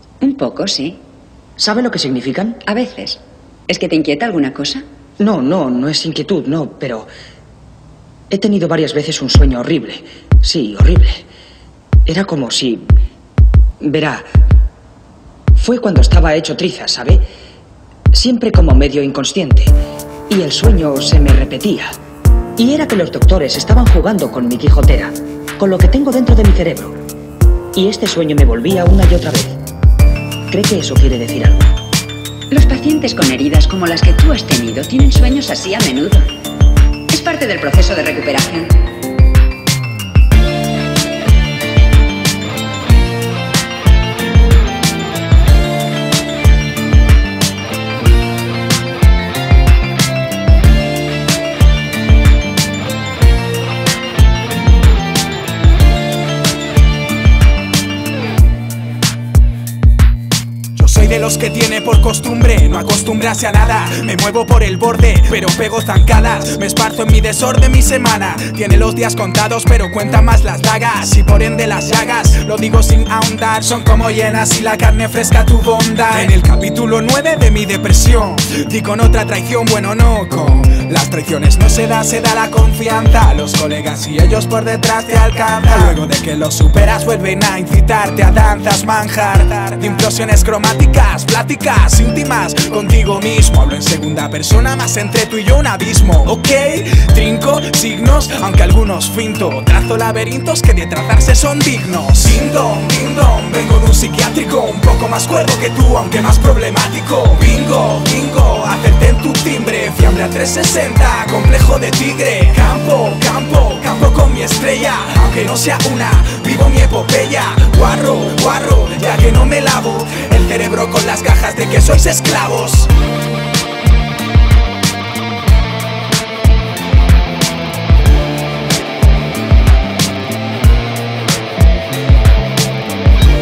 Un poco, sí. ¿Sabe lo que significan? A veces. ¿Es que te inquieta alguna cosa? No, no, no es inquietud, no, pero... He tenido varias veces un sueño horrible. Sí, horrible. Era como si... Verá, fue cuando estaba hecho triza, ¿sabe? Siempre como medio inconsciente. Y el sueño se me repetía. Y era que los doctores estaban jugando con mi Quijotera, con lo que tengo dentro de mi cerebro. Y este sueño me volvía una y otra vez. ¿Cree que eso quiere decir algo? Los pacientes con heridas como las que tú has tenido tienen sueños así a menudo. Es parte del proceso de recuperación. Los que tiene por costumbre no acostumbrarse a nada. Me muevo por el borde, pero pego zancadas. Me esparzo en mi desorden mi semana. Tiene los días contados, pero cuenta más las dagas y por ende las llagas. Lo digo sin ahondar, son como llenas y la carne fresca tu bondad. En el capítulo 9 de mi depresión, di con otra traición, bueno, no con las traiciones. No se da, se da la confianza. Los colegas y ellos por detrás te alcanzan. Luego de que lo superas, vuelven a incitarte a danzas, manjar de implosiones cromáticas pláticas íntimas contigo mismo. Hablo en segunda persona, más entre tú y yo un abismo. Ok, trinco signos, aunque algunos finto. Trazo laberintos que de trazarse son dignos. Ding dong, vengo de un psiquiátrico, un poco más cuerdo que tú, aunque más problemático. Bingo, bingo, hacerte en tu timbre, fiambre a 360, complejo de tigre. Campo, campo, campo estrella, aunque no sea una, vivo mi epopeya. Guarro, guarro, ya que no me lavo el cerebro con las cajas de que sois esclavos.